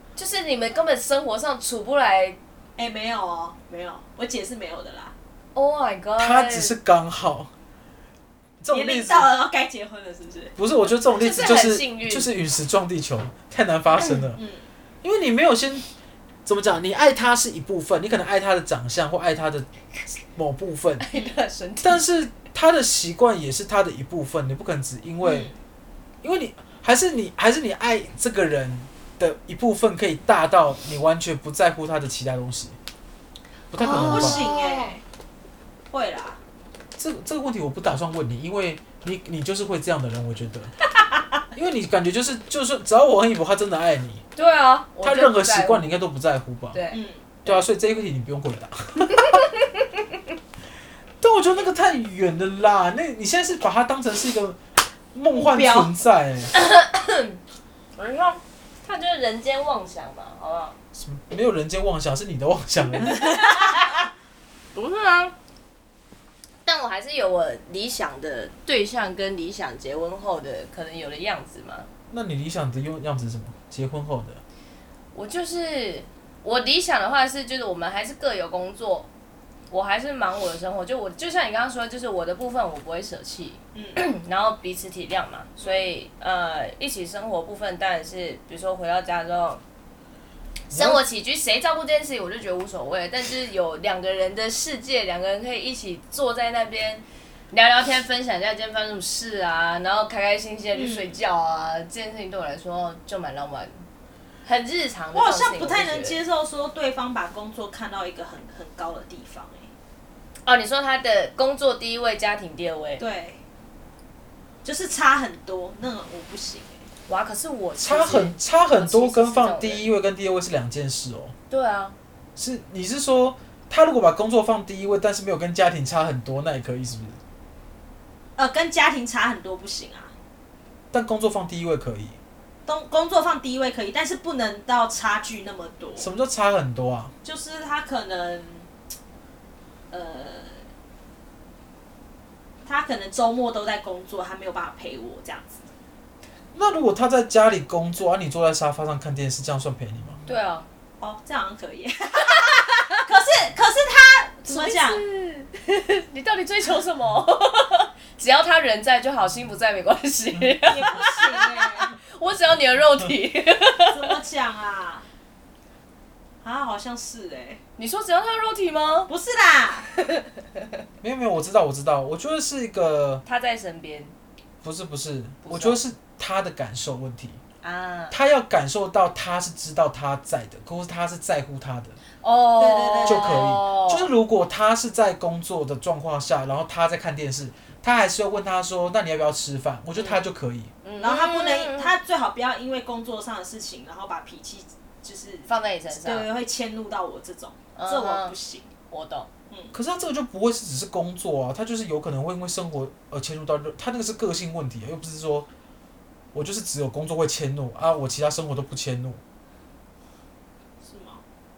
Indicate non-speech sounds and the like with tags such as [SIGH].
就是你们根本生活上处不来。哎、没有哦，没有，我姐是没有的啦。 Oh my god！他 [LAUGHS] 只是刚好。这种年例龄子到了，然后该结婚了，是不是？不是，我觉得这种例子就就是很是幸运就是陨石撞地球，太难发生了。嗯，因为你没有先怎么讲，你爱他是一部分，你可能爱他的长相或爱他的某部分，一个身体，但是他的习惯也是他的一部分，你不可能只因为、因为你还是你还是你爱这个人的一部分可以大到你完全不在乎他的其他东西，不太可哦能吧？不行欸哎嗯会啦。这这个问题我不打算问你，因为你你就是会这样的人，我觉 [LAUGHS] 得，因为你感觉就是就是只要我和一博他真的爱你，对啊，我他就任何不在乎习惯你应该都不在乎吧？对，嗯，对啊，所以这一个问题你不用回答。 [LAUGHS] 但我觉得那个太远了啦，那你现在是把它当成是一个梦幻目标存在、欸，我就说他就是人间妄想嘛，好不好？什么没有人间妄想是你的妄想而已不是啊，但我还是有我理想的对象跟理想结婚后的可能有的样子嘛。那你理想的样样子是什么？结婚后的，我就是我理想的话是，就是我们还是各有工作，我还是忙我的生活。就我就像你刚刚说，就是我的部分我不会舍弃，嗯，然后彼此体谅嘛。所以呃，一起生活部分当然是，比如说回到家之后。嗯生活起居谁照顾这件事情，我就觉得无所谓。但是有两个人的世界，两个人可以一起坐在那边聊聊天，分享一下今天发生什么事啊，然后开开心心的去睡觉啊，这件事情对我来说就蛮浪漫的，很日常的我好这种事情。像不太能接受受说对方把工作看到一个很很高的地方、欸，哦。你说他的工作第一位，家庭第二位，对，就是差很多，那个我不行、欸。哇！可是我其实差很差很多，跟放我其实是这种人第一位跟第二位是两件事哦、对啊，是你是说他如果把工作放第一位，但是没有跟家庭差很多，那也可以是不是？呃，跟家庭差很多不行啊。但工作放第一位可以。工工作放第一位可以，但是不能到差距那么多。什么叫差很多啊？就是他可能，呃，他可能周末都在工作，他没有办法陪我这样子。那如果他在家里工作，啊而、你坐在沙发上看电视，这样算陪你吗？对啊，哦，这样好像可以。 [LAUGHS] 可是，可是他怎么讲？ [LAUGHS] 你到底追求什么？ [LAUGHS] 只要他人在就好，心不在没关系。嗯也不行哎、 [LAUGHS] 我只要你的肉体。 [LAUGHS] 怎么讲啊？啊，好像是哎、你说只要他的肉体吗？不是啦，没有没有，我知道我知道，我觉得是一个他在身边不是不是，不是我觉得是他的感受问题。啊啊，他要感受到他是知道他在的，或是他是在乎他的哦，对对对就可以。就是如果他是在工作的状况下，然后他在看电视，他还是要问他说：“那你要不要吃饭？”我觉得他就可以。嗯然后他不能，嗯他最好不要因为工作上的事情，然后把脾气就是嗯放在你身上，对会迁怒到我这种，嗯这我不行。我懂。可是他这个就不会是只是工作啊，他就是有可能会因为生活而迁入到热他那个是个性问题啊，又不是说我就是只有工作会迁怒啊，我其他生活都不迁怒，是吗？